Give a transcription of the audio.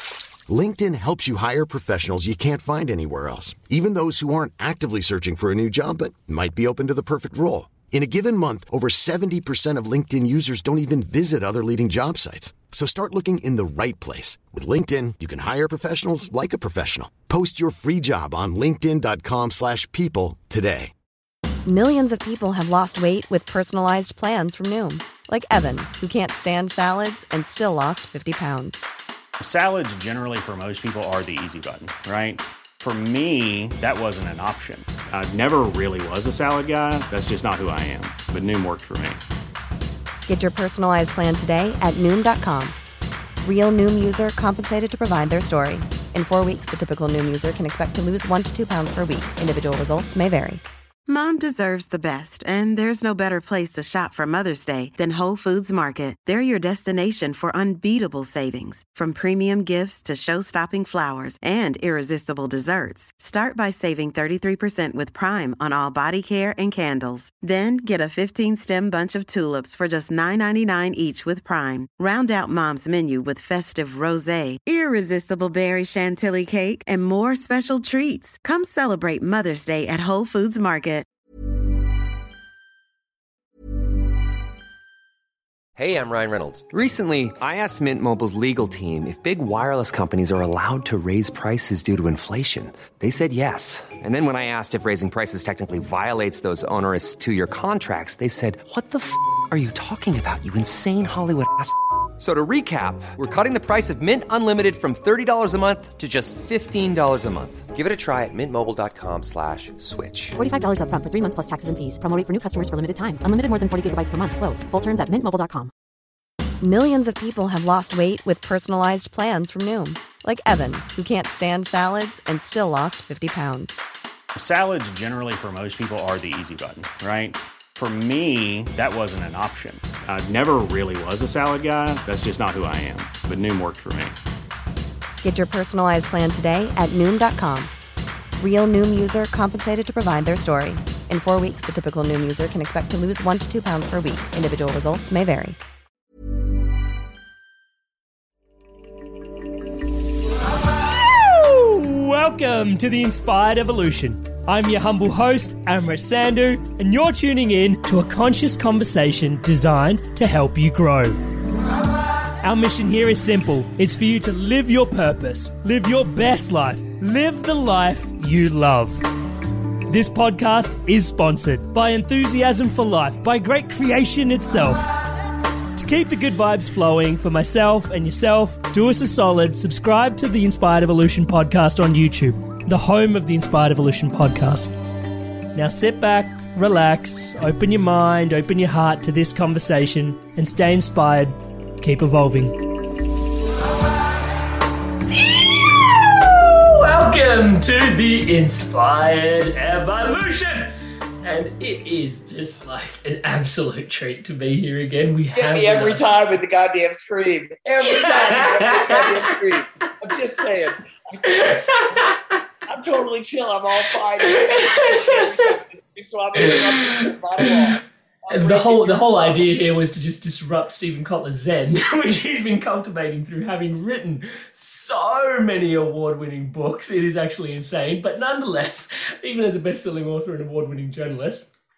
LinkedIn helps you hire professionals you can't find anywhere else, even those who aren't actively searching for a new job but might be open to the perfect role. In a given month, over 70% of LinkedIn users don't even visit other leading job sites. So start looking in the right place. With LinkedIn, you can hire professionals like a professional. Post your free job on linkedin.com slash people today. Millions of people have lost weight with personalized plans from Noom. Like Evan, who can't stand salads and still lost 50 pounds. Salads generally for most people are the easy button, right? For me, that wasn't an option. I never really was a salad guy. That's just not who I am. But Noom worked for me. Get your personalized plan today at Noom.com. Real Noom user compensated to provide their story. In four weeks, the typical Noom user can expect to lose one to two pounds per week. Individual results may vary. Mom deserves the best, and there's no better place to shop for Mother's Day than Whole Foods Market. They're your destination for unbeatable savings, from premium gifts to show-stopping flowers and irresistible desserts. Start by saving 33% with Prime on all body care and candles. Then get a 15-stem bunch of tulips for just $9.99 each with Prime. Round out Mom's menu with festive rosé, irresistible berry chantilly cake, and more special treats. Come celebrate Mother's Day at Whole Foods Market. Hey, I'm Ryan Reynolds. Recently, I asked Mint Mobile's legal team if big wireless companies are allowed to raise prices due to inflation. They said yes. And then when I asked if raising prices technically violates those onerous two year contracts, they said, What the f are you talking about, you insane Hollywood ass? F- So to recap, we're cutting the price of Mint Unlimited from $30 a month to just $15 a month. Give it a try at mintmobile.com slash switch. $45 upfront for three months plus taxes and fees. Promo for new customers for limited time. Unlimited more than 40 gigabytes per month. Slows. Full terms at mintmobile.com. Millions of people have lost weight with personalized plans from Noom. Like Evan, who can't stand salads and still lost 50 pounds. Salads generally for most people are the easy button, right? For me, that wasn't an option. I never really was a salad guy. That's just not who I am. But Noom worked for me. Get your personalized plan today at Noom.com. Real Noom user compensated to provide their story. In four weeks, the typical Noom user can expect to lose one to two pounds per week. Individual results may vary. Welcome to the Inspired Evolution. I'm your humble host, Amrit Sandhu, and you're tuning in to a conscious conversation designed to help you grow. Our mission here is simple it's for you to live your purpose, live your best life, live the life you love. This podcast is sponsored by Enthusiasm for Life, by Great Creation itself. To keep the good vibes flowing for myself and yourself, do us a solid, subscribe to the Inspired Evolution podcast on YouTube, the home of the Inspired Evolution podcast. Now sit back, relax, open your mind, open your heart to this conversation, and stay inspired. Keep evolving. Welcome to the Inspired Evolution! And it is just like an absolute treat to be here again. We Get have me with every us- time with the goddamn scream. Every time with the goddamn scream. I'm just saying. I'm totally chill. I'm all fine. So I'm interrupting right along. And the whole the whole idea here was to just disrupt Steven Kotler's zen, which he's been cultivating through having written so many award-winning books. It is actually insane, but nonetheless, even as a best-selling author and award-winning journalist,